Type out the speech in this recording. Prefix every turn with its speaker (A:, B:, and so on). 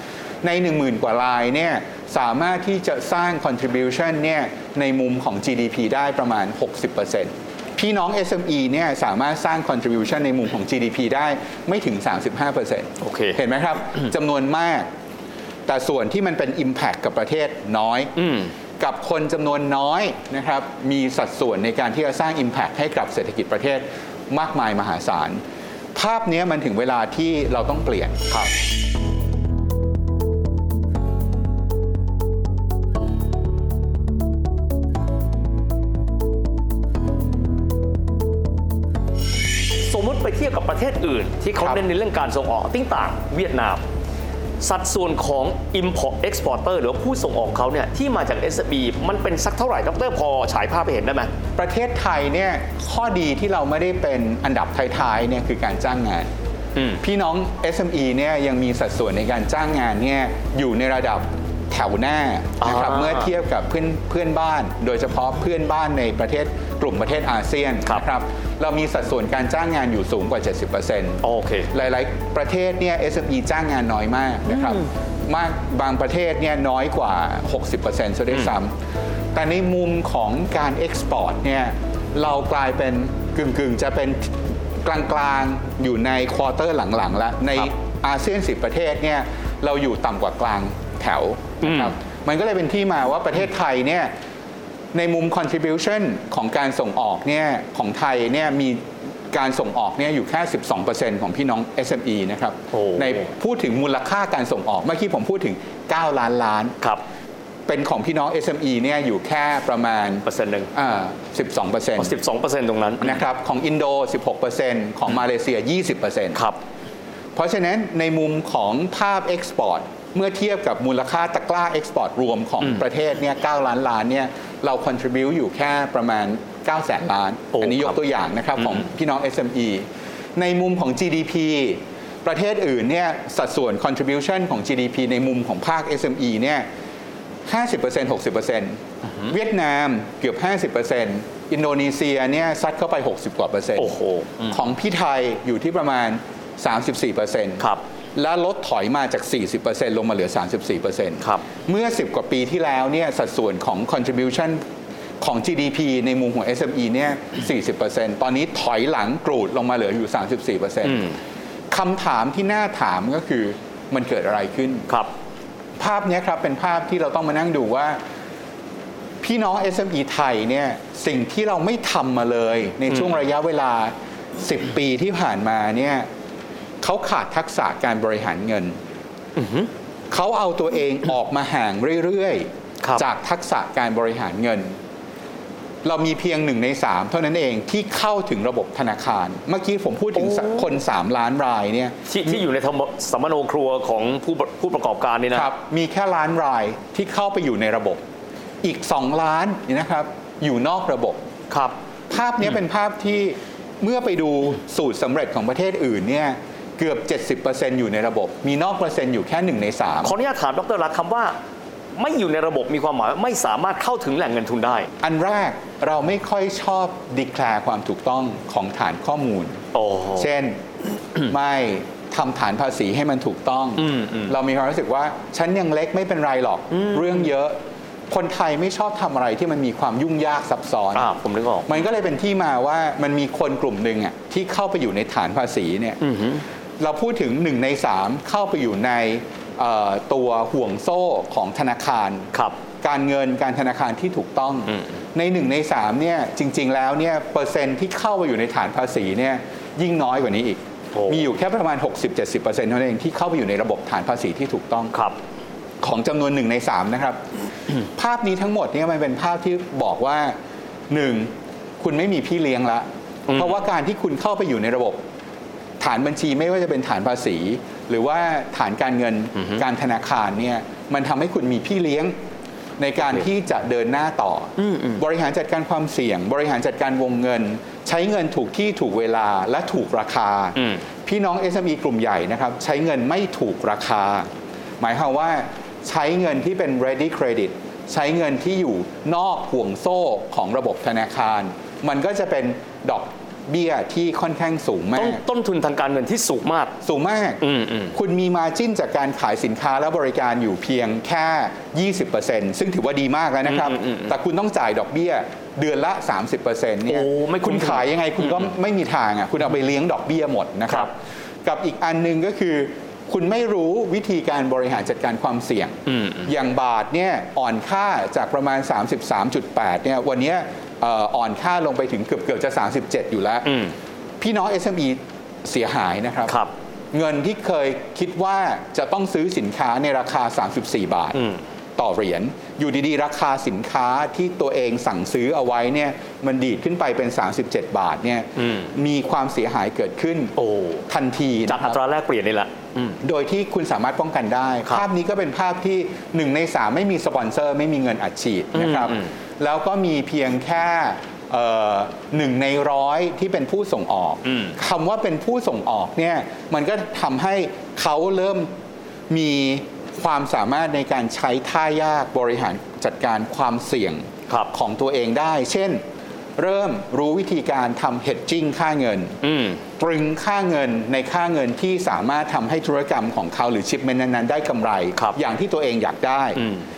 A: ใน 10,000 กว่ารายเนี่ยสามารถที่จะสร้าง contribution เนี่ยในมุมของ GDP ได้ประมาณ 60%พี่น้อง SME เนี่ยสามารถสร้าง contribution ในมุมของ GDP ได้ไม่ถึง 35%
B: โอเค
A: เห็นไหมครับจำนวนมาก แต่ส่วนที่มันเป็น Impact กับประเทศน้อย
B: อืม
A: กับคนจำนวนน้อยนะครับมีสัดส่วนในการที่จะสร้าง Impact ให้กับเศรษฐกิจประเทศมากมายมหาศาล ภาพเนี้ยมันถึงเวลาที่เราต้องเปลี่ยนครับ
B: สมมติไปเทียบกับประเทศอื่น ที่เขา
A: ครับ
B: เน้นในเรื่องการส่งออกติ้งต่างเวียดนาม สัดส่วนของ import exporter หรือว่าผู้ส่งออกเขาเนี่ยที่มาจาก SB มันเป็นสักเท่าไหร่ดรพอฉายภาพไปเห็นได้ไหม
A: ประเทศไทยเนี่ยข้อดีที่เราไม่ได้เป็นอันดับท้ายๆเนี่ยคือการจ้างงาน
B: อืม
A: พี่น้อง SME เนี่ยยังมีสัดส่วนในการจ้างงานเนี่ยอยู่ในระดับแถวหน้านะครับ
B: อ่า
A: เมื่อเทียบกับเพื่อนเพื่อนบ้าน โดยเฉพาะเพื่อนบ้านในประเทศกลุ่มประเทศอาเซียน
B: ครับ
A: นะครับเรามีสัดส่วนการจ้างงานอยู่สูงกว่า 70%
B: โอเค
A: หลาย ๆ ประเทศเนี่ย SME จ้างงานน้อยมากนะครับ มากบางประเทศเนี่ยน้อยกว่า 60%ซะด้วยซ้ำแต่ในมุมของการเอ็กซ์พอร์ตเนี่ยเรากลายเป็นกึ่ง ๆ จะเป็นกลาง ๆ อยู่ในควอเตอร์หลัง ๆ แล้ว ใน
B: ครับ
A: อาเซียน 10 ประเทศเนี่ยเราอยู่ต่ำกว่ากลางแถวนะครับ
B: อืม
A: มันก็เลยเป็นที่มาว่าประเทศไทยเนี่ยในมุม contribution ของการส่งออกเนี่ยของไทยเนี่ยมี การส่งออกเนี่ยอยู่แค่ 12%ของพี่น้อง SME นะครับ
B: โอ้
A: ในพูดถึงมูลค่าการส่งออก เมื่อกี้ผมพูดถึง 9 ล้านล้าน
B: ครับ
A: เป็นของพี่น้อง SME เนี่ยอยู่แค่ประมาณ
B: เปอร์เซ็นต์หนึ่ง
A: อ่า12เปอร์เซ็นต์
B: สิบสองเปอร์เซ็นต์ตรงนั้น
A: นะครับ ของอินโด 16เปอร์เซ็นต์ของมาเลเซีย 20เปอร์เซ็นต์
B: ครับ
A: เพราะฉะนั้นในมุมของภาพเอ็กซ์พอร์ตเมื่อเทียบกับมูลค่าตะกร้าเอ็กซ์พอร์ตรวมของประเทศเนี่ยเก้าล้านล้านเนี่ยเราคอนทริบิวอยู่แค่ประมาณ9แสนล้าน
B: โอ้
A: อันนี้ย
B: ครั
A: ก
B: บ
A: ตัวอย่างนะครับของพี่น้อง SME ในมุมของ GDP ประเทศอื่นเนี่ยสัดส่วน contribution ของ GDP ในมุมของภาค SME เนี่ย 50% 60%เวียดนามเกือบ 50%อินโดนีเซียเนี่ยซัดเข้าไป 60 กว่าเปอร์เซ็นต์
B: โอ้โหอืม
A: ของพี่ไทยอยู่ที่ประมาณ 34%
B: ครับ
A: และลดถอยมาจาก 40%ลงมาเหลือ 34%
B: ครับ
A: เมื่อ 10 กว่าปีที่แล้วเนี่ยสัดส่วนของ contribution ของ GDP ในมุมของ SME เนี่ย 40%ตอนนี้ถอยหลังกรูดลงมาเหลืออยู่ 34%คำถามที่น่าถามก็คือมันเกิดอะไรขึ้น
B: ครับ
A: ภาพเนี้ยครับเป็นภาพที่เราต้องมานั่งดูว่า พี่น้อง SME ไทยเนี่ยสิ่งที่เราไม่ทำมาเลย ในช่วงระยะเวลา 10 ปีที่ผ่านมาเนี่ยเขาขาดทักษะการบริหารเงิน เขาเอาตัวเองออกมาห่างเรื่อย
B: ครับ
A: ๆ จากทักษะการบริหารเงิน เรามีเพียงหนึ่งในสามเท่านั้นเองที่เข้าถึงระบบธนาคาร เมื่อกี้ผมพูดถึงคน 3 ล้านรายเนี่ย
B: ที่ที่อยู่ในธรรมสัมมโนครัวของผู้ประผู้ประกอบการนี่นะ
A: ครับมีแค่ล้านรายที่เข้าไปอยู่ในระบบ อีก 2 ล้านเนี่ยนะครับอยู่นอกระบบ
B: ครับ
A: ภาพเนี้ยเป็นภาพที่เมื่อไปดูสูตรสำเร็จของประเทศอื่นเนี่ยเกือบ 70%อยู่ในระบบ มีนอกเปอร์เซ็นต์อยู่แค่1ใน
B: ขออนุญาตถามดรรักคำว่า ไม่อยู่ในระบบมีความหมายว่าไม่สามารถเข้าถึงแหล่งเงินทุนได้
A: 3 อันแรกเราไม่ค่อยชอบดีแคลร์ความถูกต้องของฐานข้อมูล
B: โอ้
A: เช่น ไม่ทำฐานภาษีให้มันถูกต้อง
B: อืมอืม
A: เรามีความรู้สึกว่าฉันยังเล็กไม่เป็นไรหรอก เรื่องเยอะ คนไทยไม่ชอบทำอะไรที่มันมีความยุ่งยากซับซ้อน
B: อ่าผมนึกออก
A: มันก็เลยเป็นที่มาว่ามันมีคนกลุ่มหนึ่งอ่ะที่เข้าไปอยู่ในฐานภาษีเนี่ยเราพูดถึงหนึ่งในสามเข้าไปอยู่ในเอ่อตัวห่วงโซ่ของธนาคาร
B: ครับ
A: การเงินการธนาคารที่ถูกต้อง
B: อืม
A: ในหนึ่งในสามเนี่ยจริง ๆ แล้วเนี่ยเปอร์เซ็นต์ที่เข้าไปอยู่ในฐานภาษีเนี่ยยิ่งน้อยกว่านี้อีก
B: โอ้
A: มีอยู่แค่ประมาณ 60-70%เท่านั้นเองที่เข้าไปอยู่ในระบบฐานภาษีที่ถูกต้อง
B: ครับ
A: ของจำนวนหนึ่งในสามนะครับ ภาพนี้ทั้งหมดเนี่ยมันเป็นภาพที่บอกว่าหนึ่งคุณไม่มีพี่เลี้ยงละ
B: อืม
A: เพราะว่าการที่คุณเข้าไปอยู่ในระบบ ฐานบัญชีไม่ว่าจะเป็นฐานภาษี หรือว่าฐานการเงินการธนาคารเนี่ยมันทำให้คุณมีพี่เลี้ยงในการที่จะเดินหน้าต่อออบริหารจัดการความเสี่ยง บริหารจัดการวงเงิน ใช้เงินถูกที่ถูกเวลาและถูกราคา
B: อืม
A: พี่น้อง SME กลุ่มใหญ่นะครับ ใช้เงินไม่ถูกราคา หมายความว่าใช้เงินที่เป็น ready credit ใช้เงินที่อยู่นอกห่วงโซ่ของระบบธนาคาร มันก็จะเป็นดอกเบี้ยที่ค่อนข้างสูงมา
B: ต้น
A: ก
B: ต้นทุนทางการเงินที่สูงมาก
A: สูงมาก
B: อืมอืม
A: คุณมีมาจิ้นจากการขายสินค้าและบริการอยู่เพียงแค่ 20%ซึ่งถือว่าดีมากแล้วนะครับ แต่คุณต้องจ่ายดอกเบี้ยเดือนละ 30%เนี่ย
B: โอ้ไม่คุ้
A: คุ
B: ม
A: ณขายยังไงคุณก็ไม่มีทางอ่ะคุณเอาไปเลี้ยงดอกเบี้ยหมดนะค
B: ครั
A: รับ
B: บ
A: กับอีกอันหนึงก็คือ คุณไม่รู้วิธีการบริหารจัดการความเสี่ยง อย่างบาทเนี่ยอ่อนค่าจากประมาณ 33.8เนี่ยวันเนี้ยเอ่ออ่อนค่าลงไปถึงเกือบเกือบจะ 37 อยู่แล้ว
B: อืม
A: พี่น้อง SME เสียหายนะครับ
B: ครับ
A: เงินที่เคยคิดว่าจะต้องซื้อสินค้าในราคา 34 บาท
B: อืม
A: ต่อเหรียญ อยู่ดีๆ ราคาสินค้าที่ตัวเองสั่งซื้อเอาไว้เนี่ยมันดีดขึ้นไปเป็น 37 บาทเนี่ยมีความเสียหายเกิดขึ้น
B: โอ้
A: ทันที
B: จาก
A: นะค
B: อั
A: รับ
B: ตราแลกเปลี่ยนนี่แหละ อืม
A: โดยที่คุณสามารถป้องกันได้
B: ครับ
A: ภาพนี้ก็เป็นภาพที่หนึ่งในสามไม่มีสปอนเซอร์ ไม่มีเงินอัดฉีดนะครับ แล้วก็มีเพียงแค่เอ่อหนึ่งในร้อยที่เป็นผู้ส่งออก
B: อืม
A: คำว่าเป็นผู้ส่งออกเนี่ยมันก็ทำให้เขาเริ่มมีความสามารถในการใช้ท่ายากบริหารจัดการความเสี่ยง
B: ครับ
A: ของตัวเองได้ เช่น เริ่มรู้วิธีการทำ hedging ค่าเงิน
B: อืม
A: ตรึงค่าเงินในค่าเงินที่สามารถทำให้ธุรกรรมของเขาหรือชิปเมนนั้นๆได้กำไร
B: ครับ
A: อย่างที่ตัวเองอยากได้
B: อืม